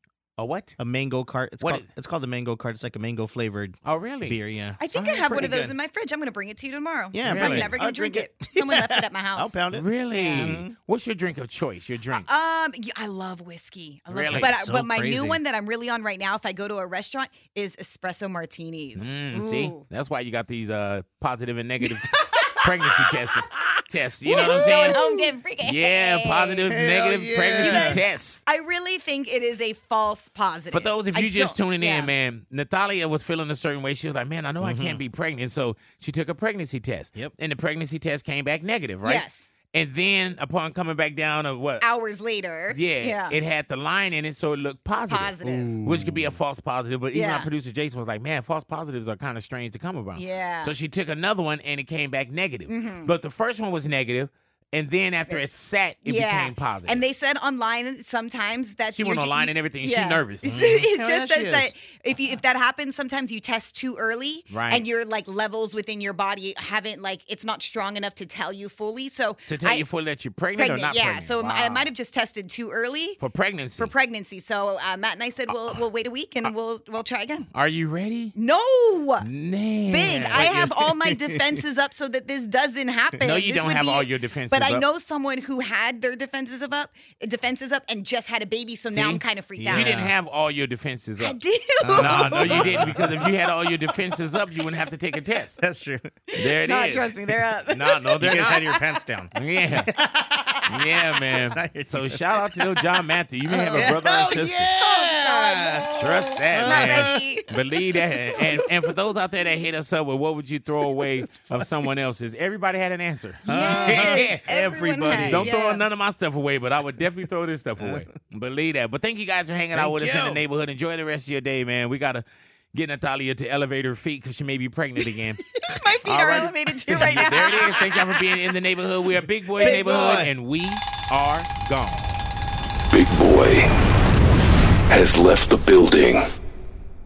A what? A mango cart. It's What called, it's called the mango cart. It's like a mango flavored. Oh really? Beer, yeah. I think I have one of those in my fridge. I'm going to bring it to you tomorrow. Yeah, 'Cause I'm really. never going I'll to drink, drink it. Someone left it at my house. Really? Yeah. What's your drink of choice? Your drink? Um, y- I love whiskey. I love Really? But, That's so but my crazy. new one that I'm really on right now, if I go to a restaurant, is espresso martinis. Mm, see, Ooh. that's why you got these uh, positive and negative pregnancy tests. Tests. You know what I'm saying? Woo-hoo, I'm getting freaky. Yeah, positive, Hell negative yeah. pregnancy You guys- tests. I really think it is a false positive. For those of I you just don't- tuning yeah. in, man, Natalia was feeling a certain way. She was like, "Man, I know I can't Mhm. be pregnant," so she took a pregnancy test. Yep. And the pregnancy test came back negative, right? Yes. And then upon coming back down, of what? Hours later. Yeah, it had the line in it, so it looked positive, Positive. which could be a false positive. But even Yeah. our producer Jason was like, "Man, false positives are kind of strange to come about." Yeah. So she took another one, and it came back negative. Mhm. But the first one was negative, and then after it sat, it became positive. And they said online sometimes that She you're went ju- online you- and everything. She nervous. it Mhm. Hell yeah, just she says is. that if you, if that happens, sometimes you test too early, Right. And your like levels within your body haven't like it's not strong enough to tell you fully. So to tell I- you fully that you're pregnant, or not yeah. pregnant. So I Wow. might have just tested too early for pregnancy. uh, for pregnancy. So uh, Matt and I said we'll we'll wait a week and we'll we'll try again. Are you ready? No, Man. big. I have all my defenses up so that this doesn't happen. No, you This don't would have be- all your defenses But I up. know someone who had their defenses up, up defenses up, and just had a baby. So now See? I'm kind of freaked out. You didn't have all your defenses up. I do. no, no, you didn't. Because if you had all your defenses up, you wouldn't have to take a test. That's true. There it is. No, trust me, they're up. No, no, You they're guys not. had your pants down. Yeah. Yeah, man. So shout out to little John Matthew. You may have Oh, a brother and sister. Trust that, Not man. Believe that. And, and for those out there that hit us up with what would you throw away of someone else's, everybody had an answer. Yes, everyone had, Don't throw yeah. none of my stuff away, but I would definitely throw this stuff away. Believe that. But thank you guys for hanging out Thank with us in the you. neighborhood. Enjoy the rest of your day, man. We got to get Natalia to elevate her feet because she may be pregnant again. My feet All are right. elevated too right now. there it is. Thank y'all for being in the neighborhood. We are Big Boy Big Neighborhood, Boy. and we are gone. Big Boy has left the building.